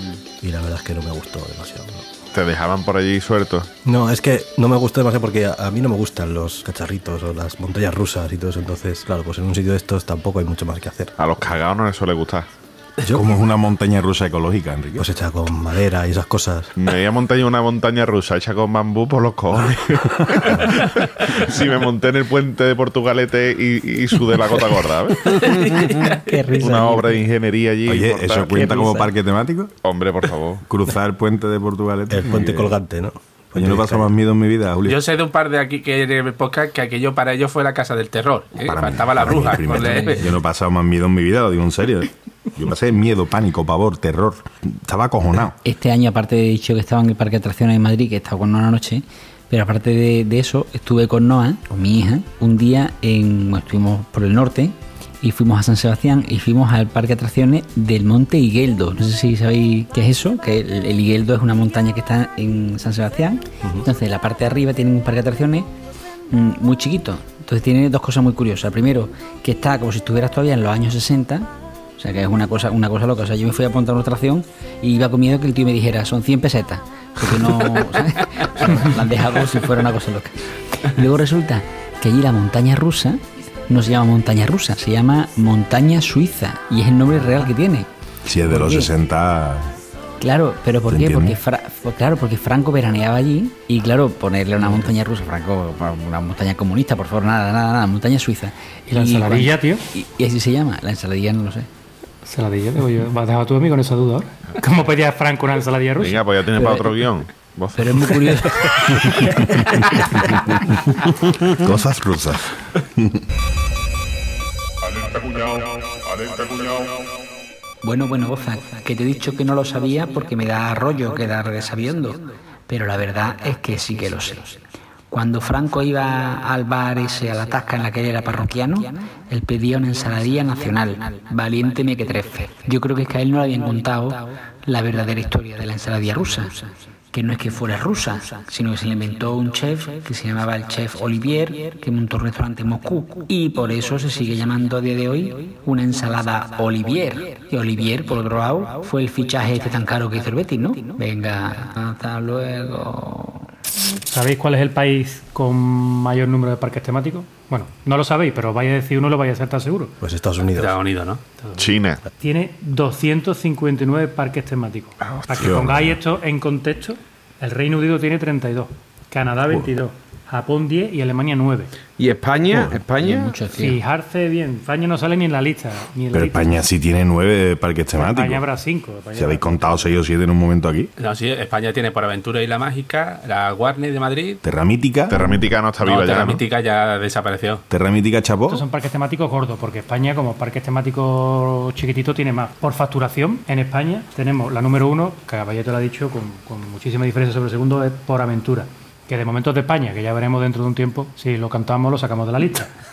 Y la verdad es que no me gustó demasiado. ¿no? Te dejaban por allí suelto. No, es que no me gusta demasiado porque a, a mí no me gustan los cacharritos o las montañas rusas y todo eso. Entonces, claro, pues en un sitio de estos tampoco hay mucho más que hacer. A los cagados no les suele gustar. Yo- Como es una montaña rusa ecológica, Enrique. Pues hecha con madera y esas cosas. Me voy a montar en una montaña rusa hecha con bambú por los cojones. si me monté en el puente de Portugalete y, y sudé la gota gorda, ¿ves? Qué risa. Una obra de ingeniería allí. Oye, mortal. ¿eso cuenta como parque temático? Hombre, por favor. Cruzar el puente de Portugal. El puente colgante, ¿no? Pues Yo no paso más miedo en mi vida, Julio. Yo sé de un par de aquí que de podcast que aquello para ellos fue la casa del terror. ¿eh? Para mí, Faltaba la para mí, bruja. primero. con la- Yo no he pasado más miedo en mi vida, lo digo en serio. ¿eh? Yo pasé miedo, pánico, pavor, terror. Estaba acojonado. Este año, aparte de dicho que estaba en el Parque de Atracciones de Madrid, que he estado con Noa una noche, pero aparte de, de eso, estuve con Noa, con mi hija, un día en, bueno, estuvimos por el norte y fuimos a San Sebastián y fuimos al Parque de Atracciones del Monte Higueldo. No sé si sabéis qué es eso, que el, el Higueldo es una montaña que está en San Sebastián. Entonces, la parte de arriba tienen un parque de atracciones mm, muy chiquito. Entonces tiene dos cosas muy curiosas. Primero, que está como si estuvieras todavía en los años 60. O sea, que es una cosa, una cosa loca. O sea, yo me fui a apuntar a una atracción y iba con miedo que el tío me dijera, son 100 pesetas. Porque no... ¿sabes? O sea, la han dejado como si fuera una cosa loca. Y luego resulta que allí la montaña rusa no se llama montaña rusa, se llama montaña suiza. Y es el nombre real que tiene. Si es de ¿Por los qué? 60. Claro, pero ¿por Te qué? entiendo. Porque, Fra- pues claro, porque Franco veraneaba allí y claro, ponerle una montaña rusa, Franco, una montaña comunista, por favor, nada, nada, nada, montaña suiza. ¿Y la ensaladilla, tío? Y, y así se llama, la ensaladilla no lo sé. Ensaladilla, digo yo. ¿Vas a dejar tú a mí con esa duda ahora? ¿Cómo pedía Franco una ensaladilla rusa? Venga, pues ya tienes para otro guión. Vos- Pero es muy curioso. Cosas rusas. bueno, bueno, goza, que te he dicho que no lo sabía porque me da rollo quedar sabiendo, pero la verdad es que sí que lo sé. Cuando Franco iba al bar ese, a la tasca en la que él era parroquiano, él pedía una ensaladilla nacional, valiente mequetrefe. Yo creo que es que a él no le habían contado la verdadera historia de la ensaladilla rusa, que no es que fuera rusa, sino que se la inventó un chef que se llamaba el chef Olivier, que montó un restaurante en Moscú. Y por eso se sigue llamando a día de hoy una ensalada Olivier. Y Olivier, por otro lado, fue el fichaje este tan caro que hizo el Betis, ¿no? Venga, hasta luego. ¿Sabéis cuál es el país con mayor número de parques temáticos? Bueno, no lo sabéis, pero vais a decir uno, lo vais a hacer tan seguro. Pues Estados Unidos. Estados Unidos, ¿no? China. Tiene 259 parques temáticos. Ah, Para que pongáis esto en contexto, el Reino Unido tiene 32, Canadá 22, Japón 10 y Alemania 9. ¿Y España? ¿España? Mucho tío. Fijarse bien, España no sale ni en la lista. Ni en la Pero lista. España sí tiene nueve parques temáticos. España habrá 5. Si habéis contado seis o siete en un momento aquí. No, sí, España tiene por Aventura y la Mágica, la Warner de Madrid. Terra mítica. Terra Mítica no está No, viva ya. Terra ¿no? Mítica ya desapareció. Terra mítica chapó. Estos son parques temáticos gordos, porque España, como parques temáticos chiquititos, tiene más. Por facturación, en España tenemos la número uno, que Caballero lo ha dicho con, con muchísima diferencia sobre el segundo, es Por Aventura. Que de momento es de España, que ya veremos dentro de un tiempo si lo cantamos lo sacamos de la lista.